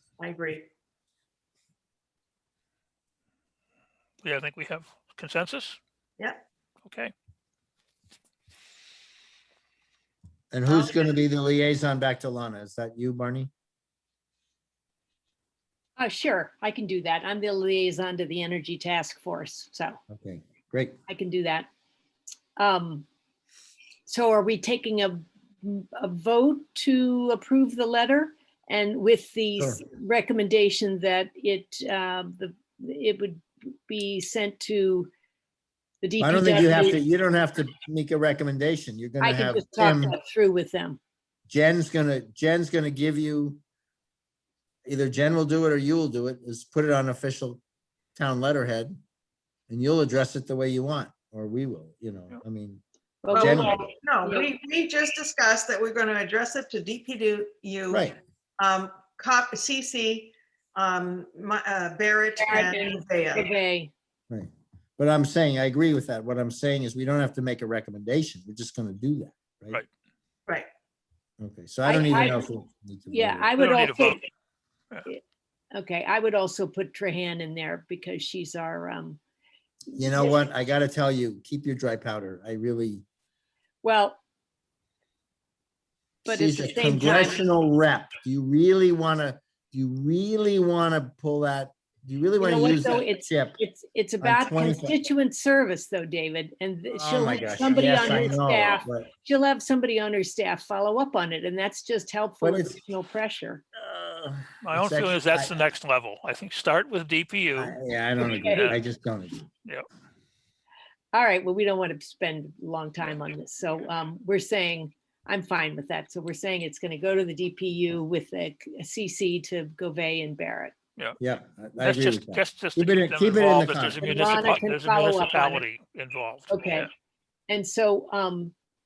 I agree. Yeah, I think we have consensus. Yeah. Okay, And who's going to be the liaison back to Lana? Is that you, Barney? Uh, sure, I can do that. I'm the liaison to the Energy Task Force, so Okay, great. I can do that. Um, so are we taking a, a vote to approve the letter? And with the s- recommendation that it, um, the, it would be sent to the DPW? I don't think you have to, you don't have to make a recommendation. You're I going to can have just talk Tim, that through with them. Jen's going to, Jen's going to give you, either Jen will do it or you will do it, is put it on official town letterhead. And you'll address it the way you want, or we will, you know, I mean, Well, Jen- Well, No, Yeah. we, we just discussed that we're going to address it to DPW. right. Um, cop, CC, um, my, uh, Barrett Barrett and and Zaya. Okay, Right. But I'm saying, I agree with that. What I'm saying is we don't have to make a recommendation. We're just gonna do that, right? Right. Right. Okay, so I don't I- even I- know. if we'll need to yeah, vote. I we would don't need a also, vote. okay, I would also put Trahan in there because she's our, um, You know what? I gotta tell you, keep your dry powder. I really, Well, but at she's the a same time, congressional rep. Do you really wanna, do you really wanna pull that? Do you really You know wanna what, use though? that It's- chip? it's, it's about 25. constituent service though, David, and th- Oh she'll my have gosh, somebody yes, on I her know, staff, but- she'll have somebody on her staff follow up on it, and that's just helpful, But it's- additional pressure. Ugh, uh, My own it's actu- feeling is that's I- the next level. I think start with I- DPU. uh, Yeah, I don't agree. Okay. I just don't. agree. All right, well, we don't want to spend a long time on this, so um, we're saying, I'm fine with that, so we're saying it's going to go to the DPU with a c- a CC to Govey and Barrett. Yeah, I- I That's agree just, with that. that's just to Keep keep it them in- keep it in the involved. that There's a contract. And Lana municipal- can there's a follow up on it. municipality involved. Okay. Yeah. And so, um,